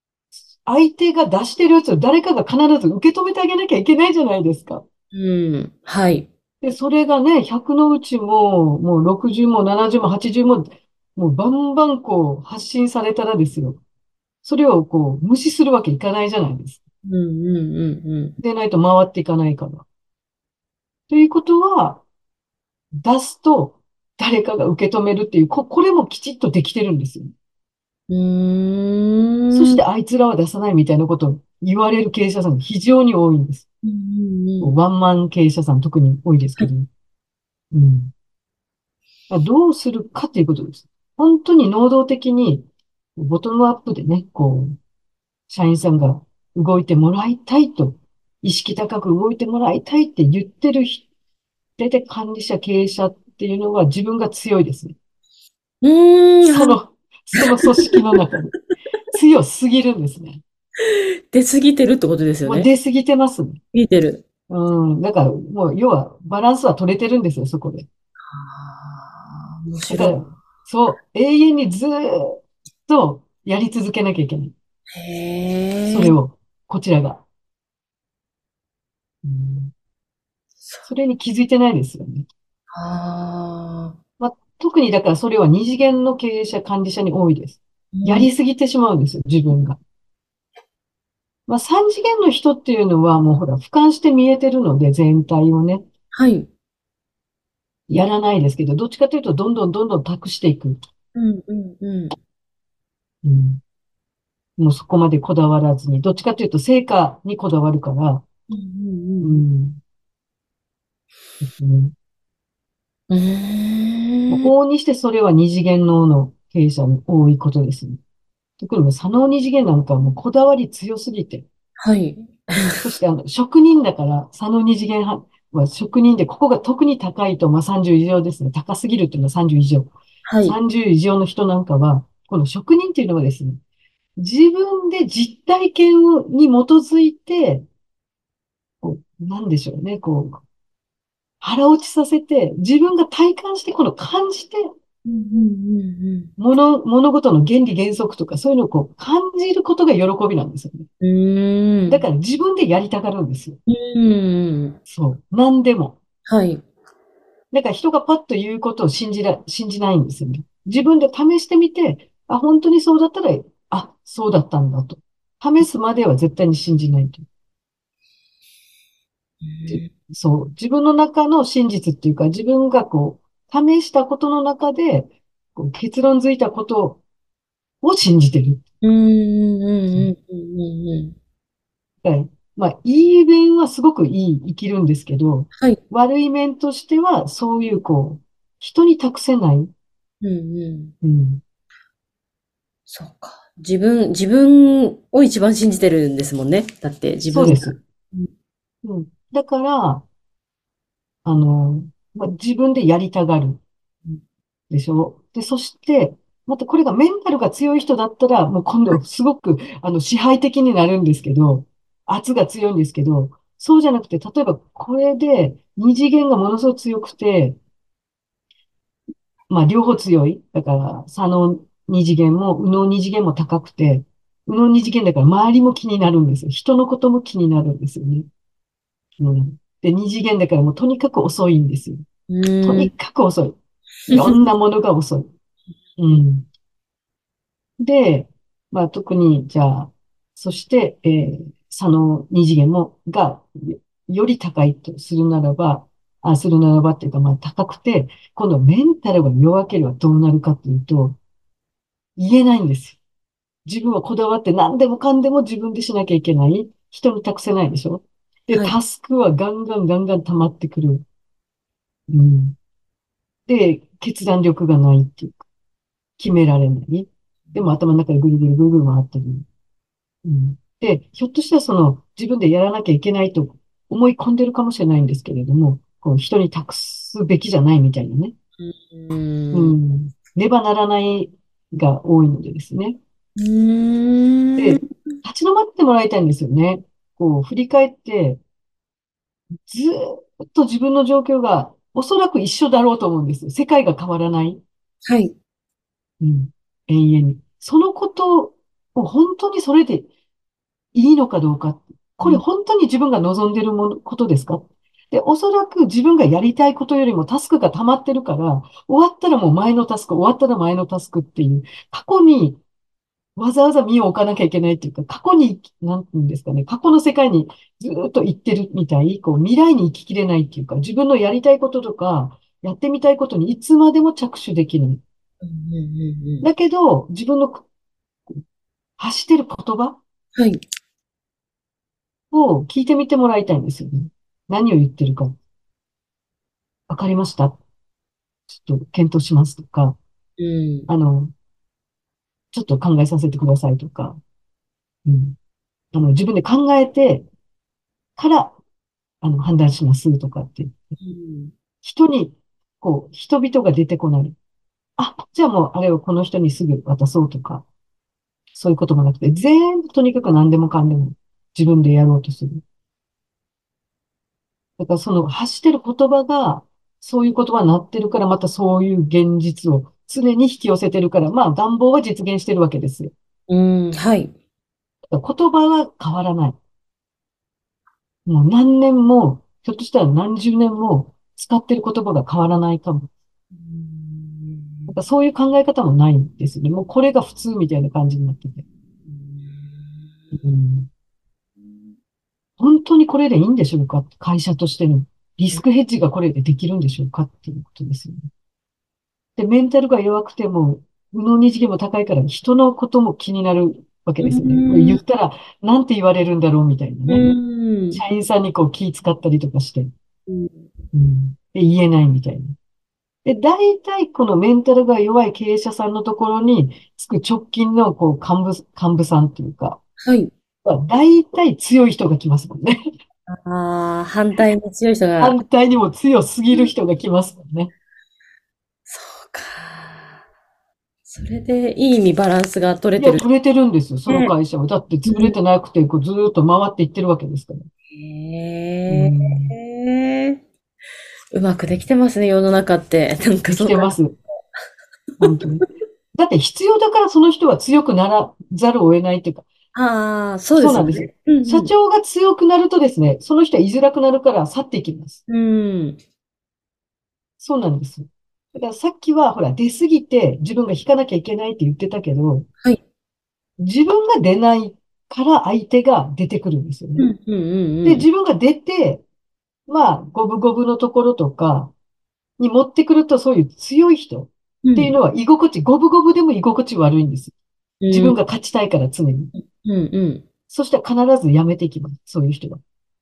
相手が出してるやつを誰かが必ず受け止めてあげなきゃいけないじゃないですか。うん。はい。で、それがね、100のうちも、もう60も70も80も、もうバンバンこう発信されたらですよ。それをこう無視するわけいかないじゃないですか。うんうんうんうん。でないと回っていかないから。ということは、出すと誰かが受け止めるっていう、こ、これもきちっとできてるんですよ。うーん。そして、あいつらは出さないみたいなことを言われる経営者さんが非常に多いんです。うんうんうんワンマン経営者さん特に多いですけど。うん。まあどうするかっていうことです。本当に能動的に、ボトムアップでね、こう、社員さんが動いてもらいたいと、意識高く動いてもらいたいって言ってる人、大体管理者、経営者っていうのは自分が強いですね。うーん。その、その組織の中 に。強すぎるんですね。出過ぎてるってことですよもうね。出過ぎてますね。過ぎてる。うん。だから、もう、要は、バランスは取れてるんですよ、そこで。ああ、面だから白、そう、永遠にずーっとやり続けなきゃいけない。い。へえ。それを、こちらが。うんそれに気づいてないですよね。ああ。特にだからそれは二次元の経営者、管理者に多いです。やりすぎてしまうんですよ、自分が。まあ三次元の人っていうのはもうほら、俯瞰して見えてるので、全体をね、はい。やらないですけど、どっちかというとどんどんどんどん託していく。うんうんうん。うんもうそこまでこだわらずに、どっちかというと成果にこだわるから、ううんうんん。ですねうん。うーん。往々にしてそれは二次元のの経営者に多いことですね。特にもう左脳二次元なんかはもうこだわり強すぎて、はい。そしてあの、職人だから、左脳二次元は職人で、ここが特に高いと、まあ、30以上ですね。高すぎるっていうのは30以上。はい。 30以上の人なんかは、この職人っていうのはですね、自分で実体験をに基づいて、こう、なんでしょうね、こう、腹落ちさせて、自分が体感して、この感じて、うんうんうん物、物事の原理原則とか、そういうのをこう、感じることが喜びなんですよね。うん。うーん。だから自分でやりたがるんですよ。うん。そう。何でも。はい。だから人がパッと言うことを信じら、信じないんですよね。自分で試してみて、あ、本当にそうだったら、あ、そうだったんだと。試すまでは絶対に信じないと。そう。自分の中の真実っていうか、自分がこう、試したことの中で、こう結論づいたことを信じてる。うんうんうんうんうんうん。はいまあ、いい面はすごくいい、生きるんですけど、はい。悪い面としては、そういうこう、人に託せない。うんうん。うん。そうか。自分、自分を一番信じてるんですもんね。だって自そう分。です。うん。だから、あの、まあ、自分でやりたがるうん。でしょで、そして、またこれがメンタルが強い人だったら、もう今度すごく、あの、支配的になるんですけど、圧が強いんですけど、そうじゃなくて、例えばこれで二次元がものすごく強くて、まあ、両方強い。だから、左脳二次元も右脳二次元も高くて、右脳二次元だから周りも気になるんですよ。人のことも気になるんですよね。うん。で、二次元だからもうとにかく遅いんですよ。うん。とにかく遅い。いろんなものが遅い。うん。で、まあ特に、じゃあ、そして、えー、その二次元も、が、よより高いとするならば、あ、するならばっていうか、まあ高くて、今度メンタルが弱ければどうなるかっていうと、言えないんですよ。自分はこだわって何でもかんでも自分でしなきゃいけない。人に託せないでしょで、はいタスクはガンガンガンガン溜まってくる。うん。で、決断力がないっていうか、決められない。でも頭の中でぐるぐるぐるぐる回ってる。うん。で、ひょっとしたらその自分でやらなきゃいけないと思い込んでるかもしれないんですけれども、こう人に託すべきじゃないみたいなね。う。うんん。ねばならないが多いのでですね。うん。で、立ち止まってもらいたいんですよね。こう、振り返って、ずーっと自分の状況がおそらく一緒だろうと思うんですよ。世界が変わらない。はい。うん。永遠に。そのことを本当にそれでいいのかどうか。これ本当に自分が望んでるもの、ことですかで、おそらく自分がやりたいことよりもタスクが溜まってるから、終わったらもう前のタスク、終わったら前のタスクっていう、過去にわざわざ身を置かなきゃいけないっていうか、過去に、なんていうんですかね、過去の世界にずーっと行ってるみたい、こう未来に行ききれないっていうか、自分のやりたいこととか、やってみたいことにいつまでも着手できない。うんうんうん。だけど、自分のこう発してる言葉はい。を聞いてみてもらいたいんですよね。何を言ってるか。わかりました。ちょっと検討しますとか、うん。あの、ちょっと考えさせてくださいとか、うん。あの、自分で考えてから、あの、判断しますとかって。人に、こう、人々が出てこない。あ、じゃあもうあれをこの人にすぐ渡そうとか、そういうこともなくて、全部とにかく何でもかんでも自分でやろうとする。だからその発してる言葉が、そういう言葉になってるから、またそういう現実を常に引き寄せてるから、まあ願望は実現してるわけですよ。うん。はい。だから言葉は変わらない。もう何年も、ひょっとしたら何十年も使ってる言葉が変わらないかも。なんかそういう考え方もないんですよね。もうこれが普通みたいな感じになってて。うん本当にこれでいいんでしょうか会社としての。リスクヘッジがこれでできるんでしょうかっていうことですよね。で、メンタルが弱くても、右脳二次元も高いから人のことも気になるわけですようんね。これ言ったら、なんて言われるんだろうみたいなうね。ん。社員さんにこう気使ったりとかして。うんうんで、言えないみたいな。で、大体このメンタルが弱い経営者さんのところにつく直近のこう幹部、幹部さんっていうか、はい。は大体強い人が来ますもんね。ああ、反対に強い人が、反対にも強すぎる人が来ますもんね。そうか。それでいい意味バランスが取いれてや、る。くれてるんですよ、その会社は。だって潰れてなくて、こうずーっと回っていってるわけですから。へうんーうまくできてますね、世の中って。なんか来そうてます。本当に。だって必要だからその人は強くならざるを得ないっていうか、ああ、そうですよね。そうなんうんうん社長が強くなるとですね、その人は居づらくなるから去っていきます。うん。そうなんですよ。だからさっきはほら出すぎて自分が引かなきゃいけないって言ってたけど、はい自分が出ないから相手が出てくるんですようね。んうんうんうで、ん。自分が出て、まあ、五分五分のところとかに持ってくるとそういう強い人っていうのは居心地、五分五分でも居心地悪いんです。自分が。が勝ちたいから常に。うんうん。そして必ず辞めていきます。そういう人は。